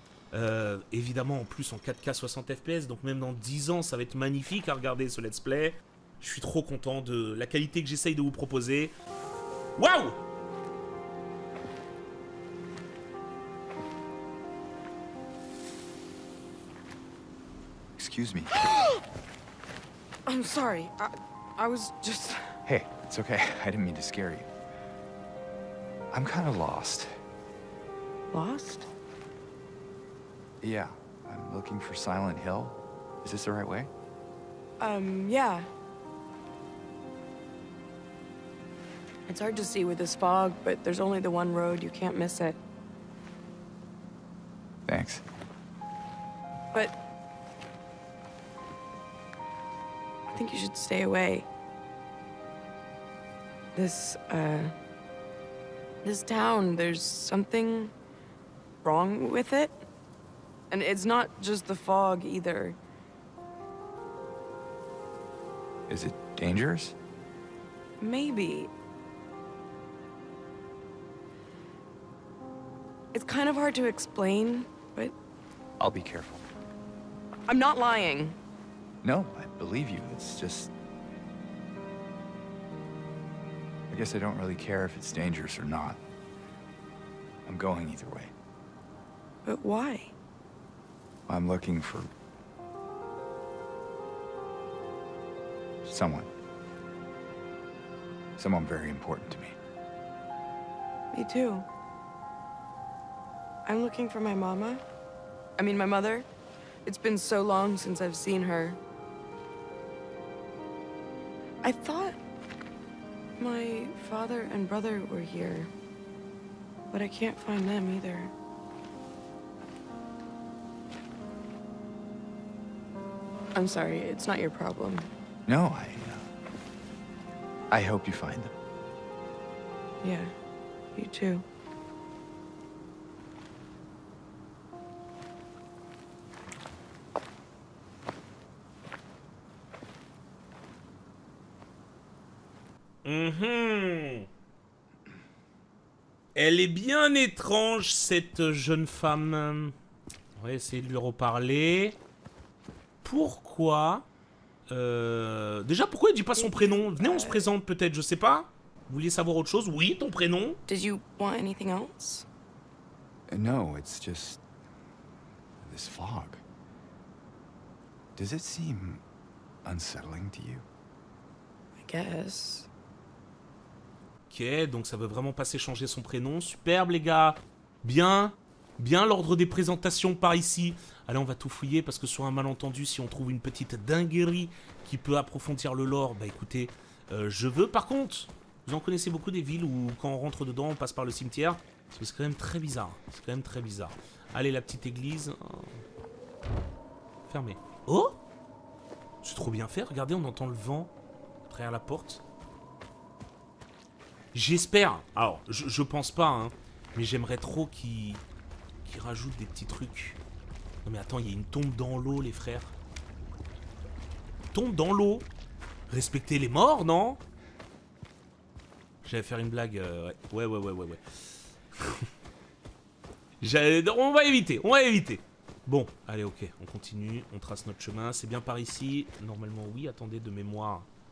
Évidemment, en plus en 4K 60 FPS, donc même dans 10 ans, ça va être magnifique à regarder ce let's play. Je suis trop content de la qualité que j'essaye de vous proposer. Waouh Excuse me. I'm sorry. I, I was just... Hey, it's okay. I didn't mean to scare you. I'm kind of lost. Lost? Yeah. I'm looking for Silent Hill. Is this the right way? Um, yeah. It's hard to see with this fog, but there's only the one road. You can't miss it. Thanks. But... I think you should stay away. This, uh... This town, there's something wrong with it. And it's not just the fog, either. Is it dangerous? maybe. Kind of hard to explain, but I'll be careful. I'm not lying. No, I believe you. It's just... I guess I don't really care if it's dangerous or not. I'm going either way. But why? I'm looking for... someone. Someone very important to me. Me too. I'm looking for my mama. I mean, my mother. It's been so long since I've seen her. I thought my father and brother were here, but I can't find them either. I'm sorry, it's not your problem. No, I... Uh, I hope you find them. Yeah, you too. Elle est bien étrange, cette jeune femme. On va essayer de lui reparler. Pourquoi euh, Déjà, pourquoi il dit pas son prénom? Venez, on se présente peut-être, je sais pas. Vous vouliez savoir autre chose? Oui, ton prénom? Did you want anything else? Uh, No, it's just... this fog. Does it seem unsettling to you? I guess. Ok, donc ça veut vraiment pas s'échanger son prénom. Superbe, les gars. Bien. Bien l'ordre des présentations par ici. Allez, on va tout fouiller parce que sur un malentendu, si on trouve une petite dinguerie qui peut approfondir le lore, bah écoutez, euh, je veux. Par contre, vous en connaissez beaucoup des villes où quand on rentre dedans, on passe par le cimetière. C'est quand même très bizarre. C'est quand même très bizarre. Allez, la petite église. Fermée. Oh? C'est trop bien fait. Regardez, on entend le vent travers la porte. J'espère. Alors, je, pense pas, hein. Mais j'aimerais trop qu'ils qu'ils rajoutent des petits trucs. Non mais attends, il y a une tombe dans l'eau, les frères. Tombe dans l'eau. Respecter les morts, non? J'allais faire une blague. euh, ouais, ouais, ouais, ouais, ouais. on va éviter, on va éviter. Bon, allez, ok, on continue, on trace notre chemin. C'est bien par ici. Normalement, oui. Attendez, de mémoire.